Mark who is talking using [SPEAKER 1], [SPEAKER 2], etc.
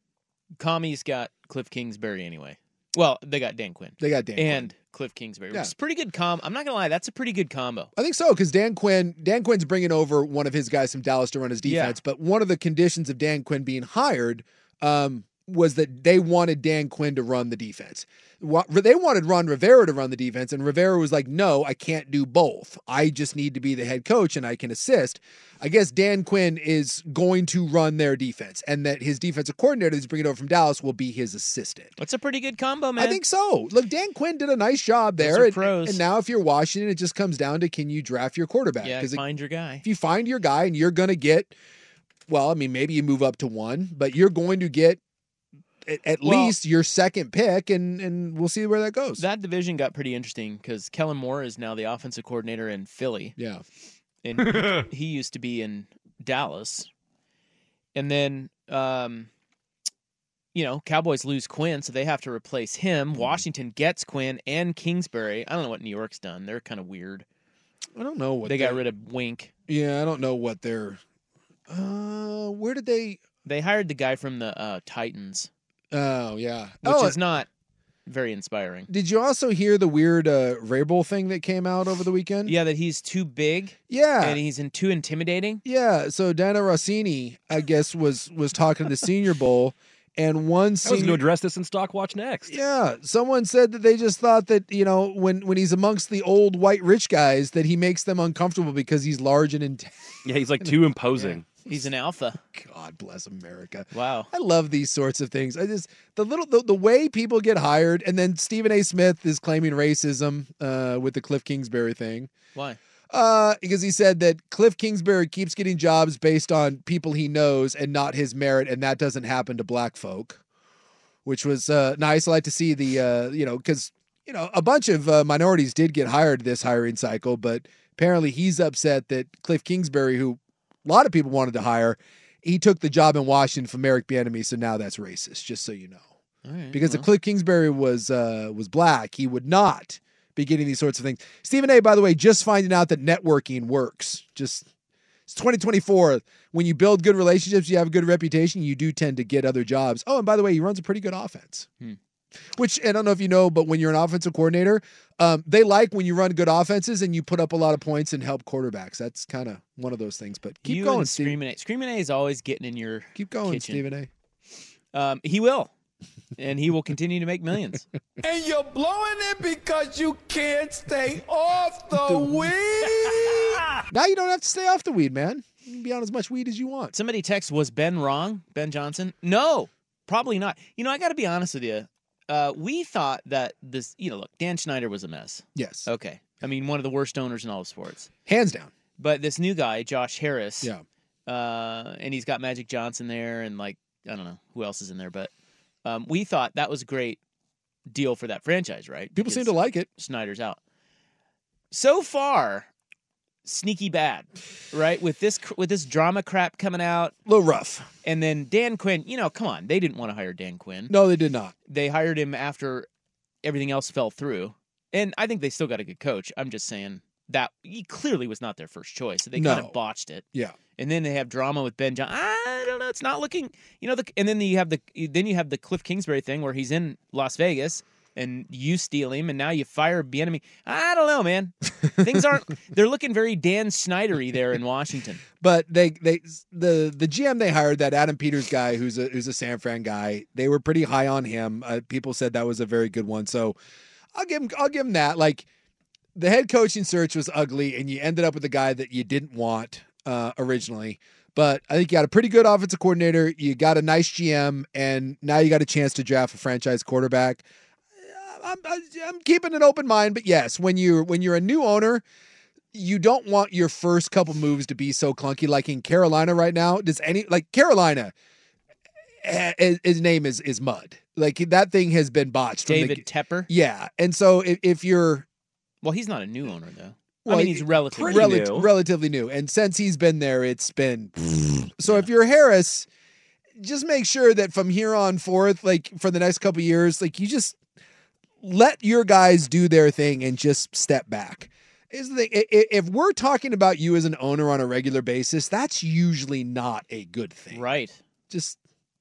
[SPEAKER 1] commies got Cliff Kingsbury anyway. Well, they got Dan Quinn
[SPEAKER 2] They got Dan. Quinn.
[SPEAKER 1] and Cliff Kingsbury,
[SPEAKER 2] Yeah.
[SPEAKER 1] which is pretty good com. I'm not gonna lie, that's a pretty good combo.
[SPEAKER 2] I think so because Dan Quinn, Dan Quinn's bringing over one of his guys from Dallas to run his
[SPEAKER 1] Yeah.
[SPEAKER 2] defense. But one of the conditions of Dan Quinn being hired um, was that they wanted Dan Quinn to run the defense. Wa- They wanted Ron Rivera to run the defense, and Rivera was like, "No, I can't do both. I just need to be the head coach, and I can assist." I guess Dan Quinn is going to run their defense, and that his defensive coordinator that's bringing over from Dallas will be his assistant.
[SPEAKER 1] That's a pretty good combo, man.
[SPEAKER 2] I think so. Look, Dan Quinn did a nice job
[SPEAKER 1] Those
[SPEAKER 2] there.
[SPEAKER 1] are
[SPEAKER 2] and,
[SPEAKER 1] pros.
[SPEAKER 2] and now if you're Washington, it just comes down to can you draft your quarterback?
[SPEAKER 1] Yeah,
[SPEAKER 2] it-
[SPEAKER 1] find your guy.
[SPEAKER 2] if you find your guy and you're going to get, well, I mean, maybe you move up to one, but you're going to get at, at
[SPEAKER 1] Well-
[SPEAKER 2] least your second pick, and and we'll see where that goes.
[SPEAKER 1] That division got pretty interesting because Kellen Moore is now the offensive coordinator in Philly,
[SPEAKER 2] yeah.
[SPEAKER 1] and he used to be in Dallas. And then, um, you know, Cowboys lose Quinn, so they have to replace
[SPEAKER 2] Mm-hmm.
[SPEAKER 1] him. Washington gets Quinn and Kingsbury. I don't know what New York's done; they're kind of weird.
[SPEAKER 2] I don't know what
[SPEAKER 1] they got
[SPEAKER 2] their-
[SPEAKER 1] rid of Wink.
[SPEAKER 2] Yeah, I don't know what they're. Uh, where did they?
[SPEAKER 1] They hired the guy from the uh, Titans,
[SPEAKER 2] Oh yeah.
[SPEAKER 1] which
[SPEAKER 2] oh,
[SPEAKER 1] is not very inspiring.
[SPEAKER 2] did you also hear the weird uh, Rabel thing that came out over the weekend?
[SPEAKER 1] Yeah, that he's too big
[SPEAKER 2] Yeah.
[SPEAKER 1] and he's in too intimidating.
[SPEAKER 2] Yeah, so Dana Rossini, I guess, was was talking to the Senior Bowl, and one
[SPEAKER 3] I was going to
[SPEAKER 2] senior.
[SPEAKER 3] address this in Stock Watch next.
[SPEAKER 2] Yeah, someone said that they just thought that you know when when he's amongst the old white rich guys that he makes them uncomfortable because he's large and intense.
[SPEAKER 3] Yeah, he's like too imposing.
[SPEAKER 1] He's an alpha.
[SPEAKER 2] God bless America.
[SPEAKER 1] Wow.
[SPEAKER 2] I love these sorts of things. I just the little the, the way people get hired, and then Stephen A. Smith is claiming racism uh, with the Cliff Kingsbury thing.
[SPEAKER 1] Why?
[SPEAKER 2] Uh, because he said that Cliff Kingsbury keeps getting jobs based on people he knows and not his merit, and that doesn't happen to black folk, which was uh, nice. I like to see the uh, you know, because you know, a bunch of uh, minorities did get hired this hiring cycle, but apparently he's upset that Cliff Kingsbury, who a lot of people wanted to hire, he took the job in Washington from Eric Bieniemy, so now that's racist. Just so you know,
[SPEAKER 1] All right,
[SPEAKER 2] because
[SPEAKER 1] well.
[SPEAKER 2] if Cliff Kingsbury was uh, was black, he would not be getting these sorts of things. Stephen A. By the way, just finding out that networking works. Just it's 2024. When you build good relationships, you have a good reputation. You do tend to get other jobs. Oh, and by the way, he runs a pretty good offense.
[SPEAKER 1] Hmm.
[SPEAKER 2] Which I don't know if you know, but when you're an offensive coordinator, um, they like when you run good offenses and you put up a lot of points and help quarterbacks. That's kind of one of those things. But keep
[SPEAKER 1] you
[SPEAKER 2] going,
[SPEAKER 1] and
[SPEAKER 2] Steve.
[SPEAKER 1] Screamin' A. Screamin' A is always getting in your.
[SPEAKER 2] Keep going,
[SPEAKER 1] Kitchen.
[SPEAKER 2] Stephen A.
[SPEAKER 1] Um, he will, and he will continue to make millions.
[SPEAKER 4] And you're blowing it because you can't stay off the weed.
[SPEAKER 2] Now you don't have to stay off the weed, man. You can be on as much weed as you want.
[SPEAKER 1] Somebody text was Ben wrong? Ben Johnson? No, probably not. You know, I got to be honest with you. Uh, we thought that this. You know, look, Dan Schneider was a mess.
[SPEAKER 2] Yes.
[SPEAKER 1] Okay, I mean, one of the worst owners in all of sports.
[SPEAKER 2] Hands down.
[SPEAKER 1] But this new guy, Josh Harris.
[SPEAKER 2] Yeah.
[SPEAKER 1] uh, and he's got Magic Johnson there, and like I don't know who else is in there, but um, we thought that was a great deal for that franchise, right?
[SPEAKER 2] People seem
[SPEAKER 1] Because
[SPEAKER 2] to like it.
[SPEAKER 1] Snyder's out. So far, sneaky bad, right? With this cr- with this drama crap coming out,
[SPEAKER 2] A little rough.
[SPEAKER 1] and then Dan Quinn. You know, come on, they didn't want to hire Dan Quinn.
[SPEAKER 2] No, they did not.
[SPEAKER 1] They hired him after everything else fell through, and I think they still got a good coach. I'm just saying that he clearly was not their first choice. So they kind
[SPEAKER 2] No.
[SPEAKER 1] of botched it
[SPEAKER 2] Yeah.
[SPEAKER 1] and then they have drama with Ben John. I don't know. It's not looking, you know. The, and then you have the then you have the Cliff Kingsbury thing where he's in Las Vegas and you steal him, and now you fire Bienemy. I don't know, man. Things aren't. They're looking very Dan Snydery there in Washington.
[SPEAKER 2] But they they the the GM they hired that Adam Peters guy who's a who's a San Fran guy. They were pretty high on him. Uh, people said that was a very good one. So I'll give him I'll give him that. Like the head coaching search was ugly, and you ended up with a guy that you didn't want uh, originally. But I think you got a pretty good offensive coordinator. You got a nice GM, and now you got a chance to draft a franchise quarterback. I'm, I'm, I'm keeping an open mind, but yes, when you when you're a new owner, you don't want your first couple moves to be so clunky. Like in Carolina right now, does any like Carolina? eh, His his name is is Mud. Like that thing has been botched. from the-
[SPEAKER 1] David Tepper.
[SPEAKER 2] yeah, and so if, if you're
[SPEAKER 1] Well, he's not a new owner though.
[SPEAKER 2] Well,
[SPEAKER 1] I mean, he's
[SPEAKER 2] it-
[SPEAKER 1] relatively
[SPEAKER 3] pretty
[SPEAKER 1] new.
[SPEAKER 2] rela-
[SPEAKER 3] new.
[SPEAKER 2] relatively new, and since he's been there, it's been. so if you're Harris, just make sure that from here on forth, like for the next couple years, like you just let your guys do their thing and just step back. Is the thing i- i- if we're talking about you as an owner on a regular basis, that's usually not a good thing.
[SPEAKER 1] right.
[SPEAKER 2] Just